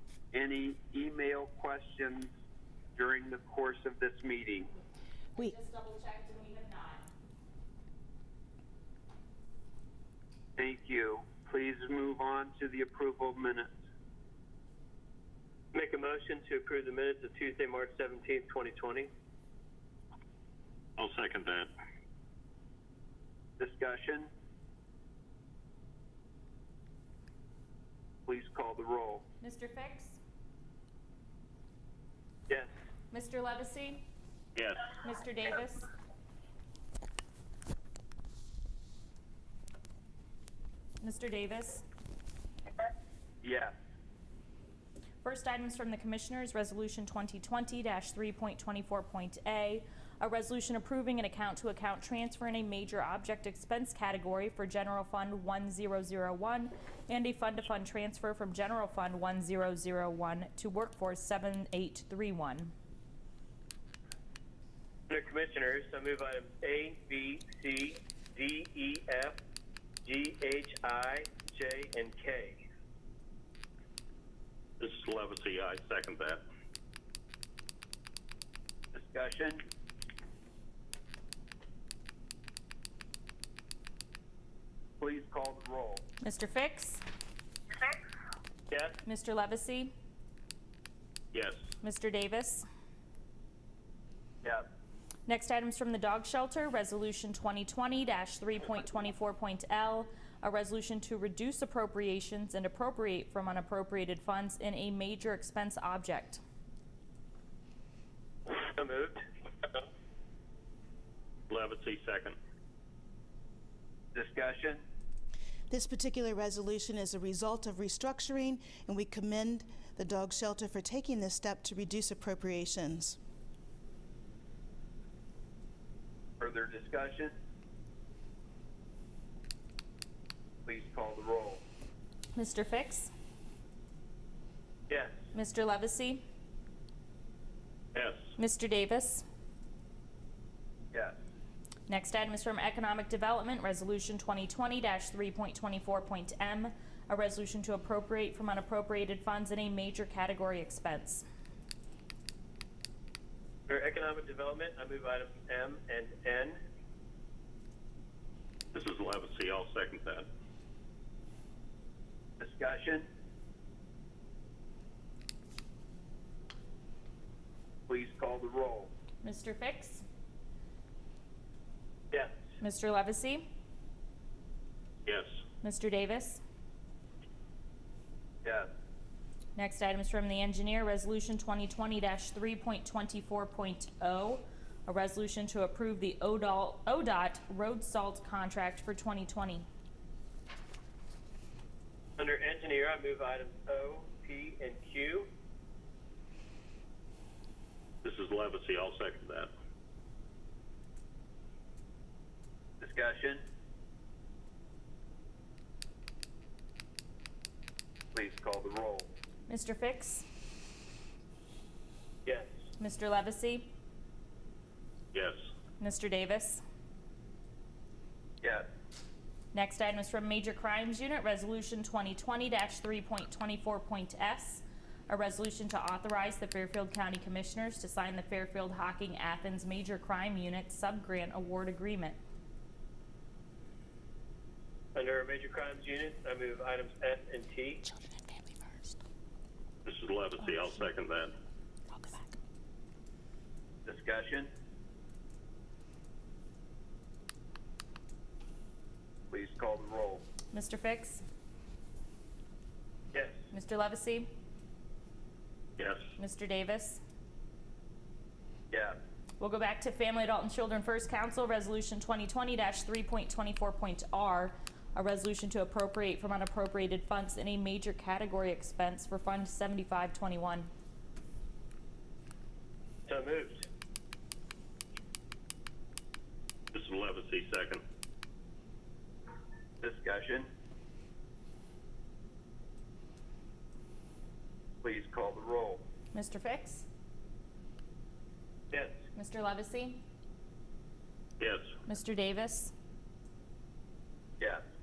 any email questions during the course of this meeting. We, Just double checked and we have not. Thank you. Please move on to the approval of minutes. Make a motion to approve the minutes of Tuesday, March seventeenth, twenty twenty. I'll second that. Discussion? Please call the roll. Mr. Fix? Yes. Mr. Levesey? Yes. Mr. Davis? Mr. Davis? Yes. First items from the Commissioners, Resolution 2020-3.24.a, a resolution approving an account-to-account transfer in a major object expense category for General Fund 1001 and a fund-to-fund transfer from General Fund 1001 to Workforce 7831. Under Commissioners, I move items A, B, C, D, E, F, G, H, I, J, and K. This is Levesey. I second that. Discussion? Please call the roll. Mr. Fix? Yes. Mr. Levesey? Yes. Mr. Davis? Yes. Next items from the dog shelter, Resolution 2020-3.24.L, a resolution to reduce appropriations and appropriate from unappropriated funds in a major expense object. So moved. Levesey, second. Discussion? this particular resolution is a result of restructuring, and we commend the dog shelter for taking this step to reduce appropriations. Further discussion? Please call the roll. Mr. Fix? Yes. Mr. Levesey? Yes. Mr. Davis? Yes. Next item is from Economic Development, Resolution 2020-3.24.M, a resolution to appropriate from unappropriated funds in a major category expense. Under Economic Development, I move items M and N. This is Levesey. I'll second that. Discussion? Please call the roll. Mr. Fix? Yes. Mr. Levesey? Yes. Mr. Davis? Yes. Next item is from the engineer, Resolution 2020-3.24.0, oh, a resolution to approve the ODOL ODOT road salt contract for 2020. Under Engineer, I move items O, P, and Q. This is Levesey. I'll second that. Discussion? Please call the roll. Mr. Fix? Yes. Mr. Levesey? Yes. Mr. Davis? Yes. Next item is from Major Crimes Unit, Resolution 2020-3.24.S, a resolution to authorize the Fairfield County Commissioners to sign the Fairfield Hocking Athens Major Crime Unit Subgrant Award Agreement. Under Major Crimes Unit, I move items S and T. Children and family first. This is Levesey. I'll second that. I'll go back. Discussion? Please call the roll. Mr. Fix? Yes. Mr. Levesey? Yes. Mr. Davis? Yes. We'll go back to Family, Adult, and Children First Council, Resolution 2020-3.24.R, a resolution to appropriate from unappropriated funds in a major category expense for Fund 7521. So moved. This is Levesey, second. Discussion? Please call the roll. Mr. Fix? Yes. Mr. Levesey? Yes. Mr. Davis? Yes.